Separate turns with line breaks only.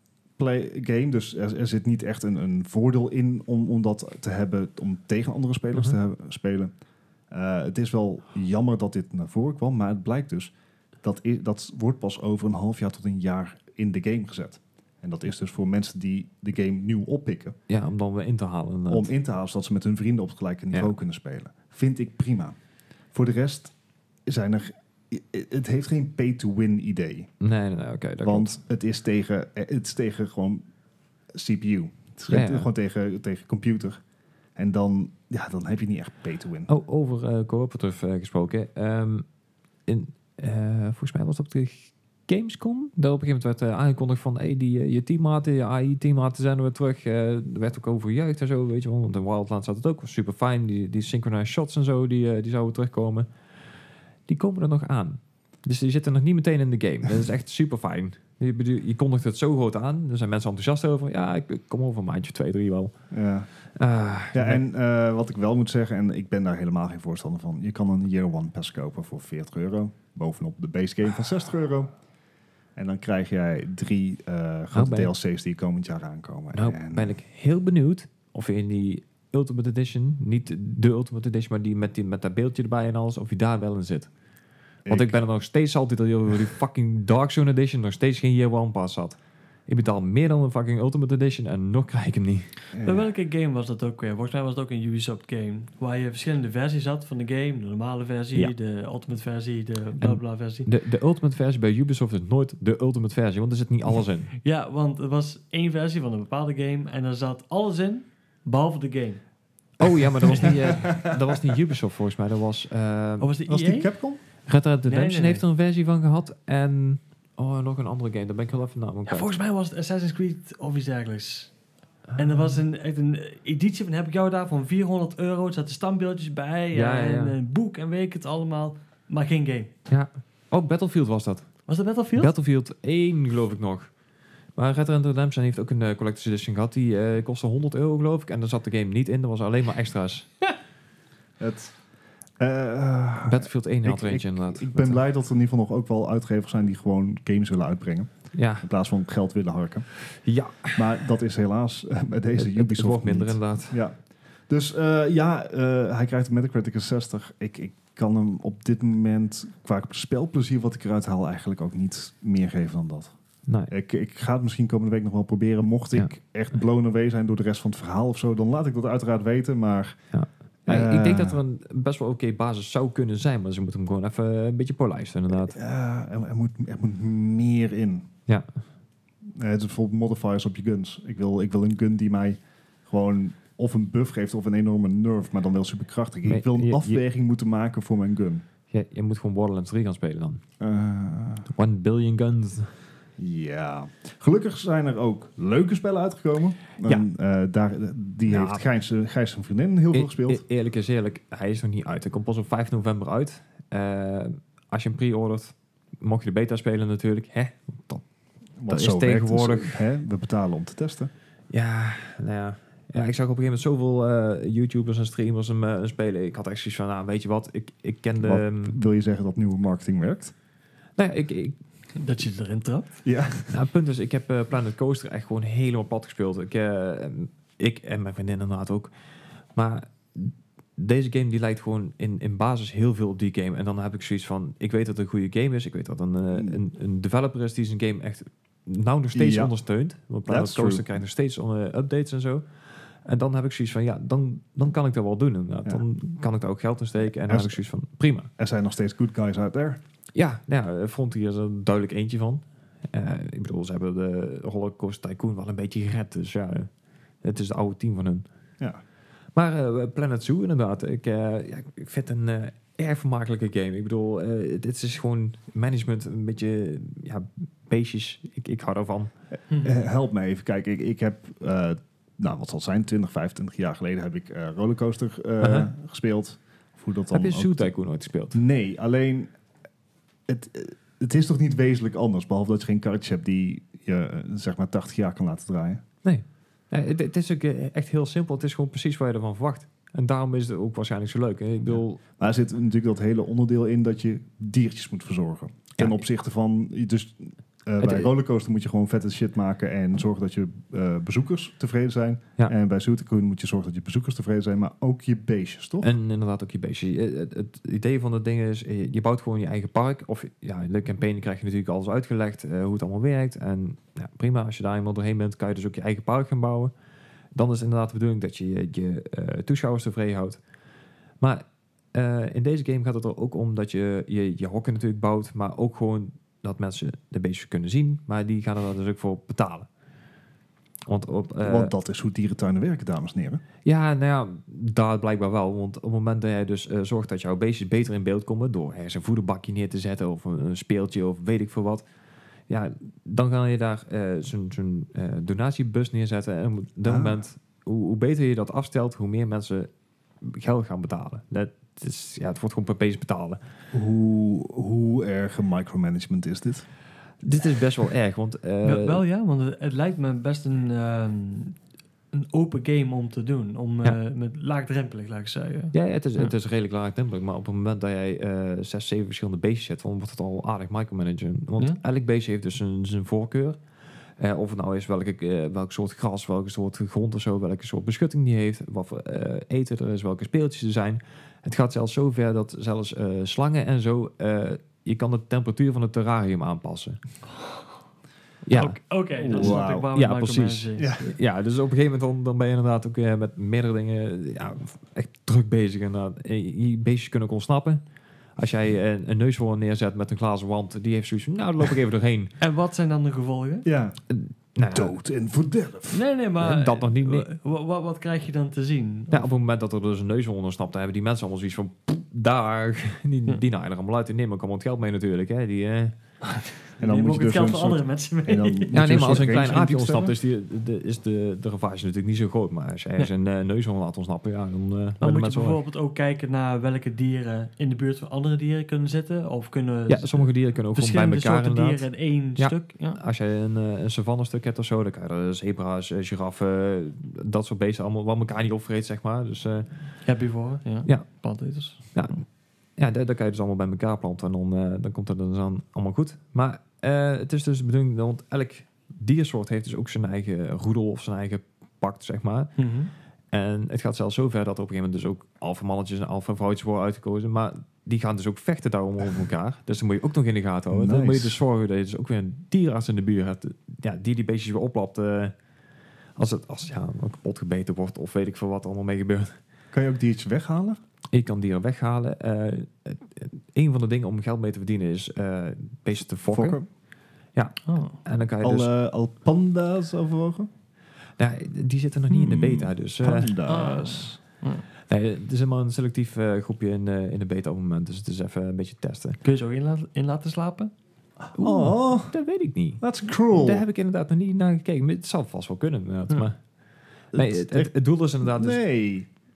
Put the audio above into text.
play game, dus er, er zit niet echt een, een voordeel in om, om dat te hebben, om tegen andere spelers
Mhm.
te hebben- spelen. Eh, het is wel jammer dat dit naar voren kwam, maar het blijkt dus dat, i- dat wordt pas over een half jaar tot een jaar in de game gezet. En dat is dus voor mensen die de game nieuw oppikken,
ja, om dan weer in te halen.
om
inderdaad.
in te halen zodat ze met hun vrienden op het gelijke niveau
Ja.
kunnen spelen. Vind ik prima. Voor de rest zijn er. i- i- Het heeft geen pay-to-win idee.
Nee, nee, nee, oké. dat
Want
klopt.
het is tegen, eh, het is tegen gewoon CPU. Het is
Ja, ja.
gewoon tegen, tegen computer. En dan, ja, dan heb je niet echt pay to win.
Oh, over eh cooperative eh, gesproken. Ehm, in, eh, volgens mij was dat op de G- Gamescom. Daar op een gegeven moment werd eh, aangekondigd van... Hey, die, eh, je teammaten, je AI-teammaten zijn er weer terug. Eh, er werd ook over gejuicht en zo, weet je wel. Want in Wildlands had het ook super fijn. Die, die synchronized shots en zo, die, eh, die zouden terugkomen. Die komen er nog aan. Dus die zitten nog niet meteen in de game. Dat is echt super fijn. Je, bedoel- je kondigt het zo groot aan. Er zijn mensen enthousiast over. Ja, ik, ik kom over een maandje, twee, drie wel.
Ja,
Ah,
ja en eh, wat ik wel moet zeggen, en ik ben daar helemaal geen voorstander van. Je kan een Year One Pass kopen voor 40 euro. Bovenop de base game van 60 euro. En dan krijg jij drie eh grote
ben-
DLC's die komend jaar aankomen.
Nou,
en,
ben ik heel benieuwd of je in die Ultimate Edition, niet de Ultimate Edition, maar die met, die, met dat beeldje erbij en alles, of je daar wel in zit. Want ik, ben er nog steeds altijd al over die fucking Dark Zone Edition nog steeds geen Year One Pass had. Ik betaal meer dan een fucking Ultimate Edition en nog krijg ik hem niet.
eh,
Bij welke game was dat ook weer? Volgens mij was het ook een Ubisoft game. Waar je verschillende versies had van de game. De normale versie,
Ja.
de ultimate versie, de bla bla versie.
De, de Ultimate versie bij Ubisoft is nooit de Ultimate versie, want er zit niet alles in.
Ja, want er was één versie van een bepaalde game. En daar zat alles in, behalve de game.
Oh ja, maar dat was niet, eh, dat was niet Ubisoft volgens mij. Dat was eh,
Of was het E
was
EA?
die Capcom?
Red Dead Redemption
nee, nee.
heeft er een versie van gehad en oh, nog een andere game. Daar ben ik heel even naar.
Ja, volgens mij was het Assassin's Creed of iets dergelijks. En er was een, echt een editie van heb ik jou daar van 400 euro. Er zaten standbeeldjes bij
Ja, ja,
en
ja.
een boek en weet ik het allemaal. Maar geen game.
Oh, Battlefield was dat.
Was dat Battlefield?
Battlefield 1, geloof ik nog. Maar Red Dead Redemption heeft ook een eh, Collector's Edition gehad. Die eh, kostte 100 euro, geloof ik. En daar zat de game niet in. Er was alleen maar
Ah,
extra's.
Het, eh,
Battlefield 1 had
Ik-
er eentje, inderdaad.
Ik
Met,
ben
eh,
blij dat er in ieder geval nog ook wel uitgevers zijn die gewoon games willen uitbrengen.
Ja,
In plaats van op geld willen harken.
ja
Maar dat is helaas eh, bij
het,
deze
het- het
Ubisoft
wordt minder,
niet.
inderdaad.
Ja. Dus eh, ja, eh, hij krijgt een Metacritic een 60. Ik, ik kan hem op dit moment, qua spelplezier wat ik eruit haal, eigenlijk ook niet meer geven dan dat.
Nee.
Ik, ik ga het misschien komende week nog wel proberen. Mocht
Ja.
ik echt blown away zijn door de rest van het verhaal of zo, dan laat ik dat uiteraard weten. Maar
Ja, ik- ik denk
Eh.
dat er een best wel oké basis zou kunnen zijn, maar ze moeten hem gewoon even eh, een beetje polijsten, inderdaad.
ja, er, er moet, er moet meer in.
Ja.
Eh, het is bijvoorbeeld modifiers op je guns. Ik wil, ik wil een gun die mij gewoon of een buff geeft of een enorme nerf, maar dan wel superkrachtig.
Nee,
ik wil een
je- je-
afweging moeten maken voor mijn gun.
Je, je moet gewoon Borderlands 3 gaan spelen dan.
Eh,
One billion guns.
Ja. Gelukkig zijn er ook leuke spellen uitgekomen. En, eh, daar, die
Ja.
heeft Gijs, eh, Gijs zijn vriendin heel veel
E-
gespeeld.
e- eerlijk is eerlijk, hij is nog niet uit. Hij komt pas op 5 november uit. Eh, als je hem pre-ordert, mocht je de beta spelen natuurlijk. Hè?
Want
dat is
zo werkt het.
tegenwoordig-
hè, we betalen om te testen.
Ja, nou ja. Ja, ik zag op een gegeven moment zoveel eh, YouTubers en streamers hem eh, spelen. Ik had echt zoiets van, nou, weet je wat, ik, ik ken de...
Wat?
ehm,
Wil je zeggen dat nieuwe marketing werkt?
nou, ja, ik, ik,
Dat je erin trapt.
Ja.
nou, het punt is, ik heb eh, Planet Coaster echt gewoon helemaal plat gespeeld. Ik, eh, ik en mijn vriendin inderdaad ook. Maar deze game die lijkt gewoon in, in basis heel veel op die game. En dan heb ik zoiets van, ik weet dat het een goede game is. Ik weet dat een,
Hmm.
eh, een, een developer is die zijn game echt nou nog steeds
Ja.
ondersteunt. Want Planet
That's
Coaster
true.
krijgt nog steeds eh, updates en zo. En dan heb ik zoiets van, ja, dan, dan kan ik dat wel doen. inderdaad.
Ja.
Dan kan ik daar ook geld in steken. En dan
Als-
heb ik zoiets van, prima.
Er zijn nog steeds good guys out there.
Ja, nou ja, Frontier is er duidelijk eentje van. Eh, ik bedoel, ze hebben de Holocaust Tycoon wel een beetje gered. Dus ja, eh, het is de oude team van hun.
Ja.
Maar eh, Planet Zoo inderdaad. Ik, eh, ja, ik vind het een eh, erg vermakelijke game. Ik bedoel, eh, dit is gewoon management een beetje ja, beestjes. Ik, ik hou daarvan.
Eh, help me even. Kijk, ik, ik heb, eh, nou wat zal het zijn, 20, 25 jaar geleden heb ik eh, Rollercoaster eh,
Uh-huh.
gespeeld. Of hoe dat dan
Heb je
ook-
Zoo Tycoon ooit gespeeld?
Nee, alleen het, eh, het is toch niet wezenlijk anders, behalve dat je geen karretjes hebt die je eh, zeg maar 80 jaar kan laten draaien.
Nee, het, het is ook eh, echt heel simpel. Het is gewoon precies wat je ervan verwacht. En daarom is het ook waarschijnlijk zo leuk. hè. Ik bedoel,
Maar er zit natuurlijk dat hele onderdeel in dat je diertjes moet verzorgen. Ten
Ja.
opzichte van, dus eh,
Het- e-
bij Rollercoaster moet je gewoon vette shit maken en zorgen dat je eh, bezoekers tevreden zijn.
Ja.
En bij Zoetekoen moet je zorgen dat je bezoekers tevreden zijn, maar ook je beestjes, toch?
En inderdaad ook je beestje. Eh, Het, het idee van dat ding is, eh, je, bouwt gewoon je eigen park. Of ja, in de campaign krijg je natuurlijk alles uitgelegd, eh, hoe het allemaal werkt. En ja, prima, als je daar eenmaal doorheen bent, kan je dus ook je eigen park gaan bouwen. Dan is het inderdaad de bedoeling dat je je, je, eh, toeschouwers tevreden houdt. Maar eh, in deze game gaat het er ook om dat je, je je hokken natuurlijk bouwt, maar ook gewoon dat mensen de beestjes kunnen zien. Maar die gaan er dan dus ook voor betalen. Want op, eh,
Want dat is hoe dierentuinen werken, dames en heren.
ja, nou ja, daar blijkbaar wel. Want op het moment dat jij dus eh, zorgt dat jouw beestjes beter in beeld komen... door ergens een voederbakje neer te zetten of een, een speeltje of weet ik veel wat... ja, dan ga je daar eh, zo'n zo'n, eh, donatiebus neerzetten. En op dat
Ah.
moment, hoe, hoe beter je dat afstelt... hoe meer mensen geld gaan betalen. Dat is, ja, het wordt gewoon per beest betalen.
Hoe, hoe erg een micromanagement is dit?
Dit is best wel erg, want... eh,
wel, wel ja, want het, het lijkt me best een, ehm, een open game om te doen. Om
Ja.
eh, met laagdrempelig, laat ik zeggen.
Ja, ja, het is,
Ja.
Het is redelijk laagdrempelig. Maar op het moment dat jij eh, zes, zeven verschillende beestjes hebt, dan wordt het al aardig micromanagen. Want
Ja.
elk beestje heeft dus zijn, zijn voorkeur. Eh, of het nou is welke, eh, welk soort gras, welke soort grond of zo, welke soort beschutting die heeft, wat voor eh, eten er is, welke speeltjes er zijn. Het gaat zelfs zover dat zelfs eh, slangen en zo, eh, je kan de temperatuur van het terrarium aanpassen. Ja,
Oké, oké, dat snap
Wauw.
ik waarom
Ja,
Michael
precies.
Mann is.
Ja.
ja, dus op een gegeven moment dan, dan ben je inderdaad ook eh, met meerdere dingen eh, ja, echt druk bezig. Inderdaad. Eh, Je beestjes kunnen ook ontsnappen. Als jij eh, een, een neushoorn neerzet met een glazen wand, die heeft zoiets van, nou, dan loop ik even doorheen.
En wat zijn dan de gevolgen?
Ja.
Nou, ja,
Dood en verderf.
Nee, nee, maar... eh,
Dat nog niet meer.
Wa- wa- wat krijg je dan te zien?
nou, op het moment dat er dus een neushoorn ontsnapt, dan hebben die mensen allemaal zoiets van, "Pff, daar, die, die naaien er allemaal uit. Die nemen ook allemaal het geld mee natuurlijk. Hè. Die, eh,
En dan moet je
het
dus
geld
een
voor
soort...
andere mensen mee.
En dan moet je
Ja, nee, maar als
soort
een klein
range
aapje
index
ontsnapt,
hebben.
is, die, de, is de, de ravage natuurlijk niet zo groot. Maar als jij
Nee.
zijn eh, neushoorn laat ontsnappen, ja, dan eh worden
Dan moet je
mensen wel-
bijvoorbeeld ook kijken naar welke dieren in de buurt van andere dieren kunnen zitten. Of kunnen
Ja, sommige dieren kunnen ook gewoon bij
dus, eh, verschillende
elkaar
soorten
inderdaad.
dieren in één
Ja.
stuk. Ja.
Als je een, eh, een savannenstuk hebt of zo, dan kan je er zebra's, eh, giraffen, eh, dat soort beesten allemaal wat elkaar niet opvreet, zeg maar. Dus eh,
Heb je voor, ja.
Ja.
Pandeters.
ja, ja daar, daar kan je dus allemaal bij elkaar planten en dan, eh, dan komt het dus aan, allemaal goed. Maar eh, het is dus de bedoeling,
Mhm.
want elk diersoort heeft dus ook zijn eigen roedel of zijn eigen pact, zeg maar. En het gaat zelfs zo ver dat er op een gegeven moment dus ook alpha mannetjes en alpha vrouwtjes worden uitgekozen. Maar die gaan dus ook vechten daarom over elkaar. Dus dan moet je ook nog in de gaten houden. Dan
Nice.
moet je dus zorgen dat je dus ook weer een dierenarts in de buurt hebt. Ja, die die beestjes weer oplapt. eh, als het als, ja, kapot gebeten wordt of weet ik veel wat er allemaal mee gebeurt.
Kan je ook diertjes weghalen?
Ik kan dieren weghalen. Eh, eh, een van de dingen om geld mee te verdienen is eh beesten te fokken.
Oh.
En dan kan je
Al,
dus...
eh, al panda's overwogen?
Ja, die zitten nog niet in de
Hmm.
beta, dus... eh,
Panda's.
nee, het is helemaal een selectief eh, groepje in, eh, in de beta op het moment. Dus het is even een beetje testen.
Kun je ze ook in, la- in laten slapen?
Oeh,
Oh,
Dat weet ik niet.
that's cruel.
Daar heb ik inderdaad nog niet naar gekeken. Maar Het zou vast wel kunnen, inderdaad.
Ja.
Maar, nee, Hm. het, het, het doel is inderdaad... Dus,
nee.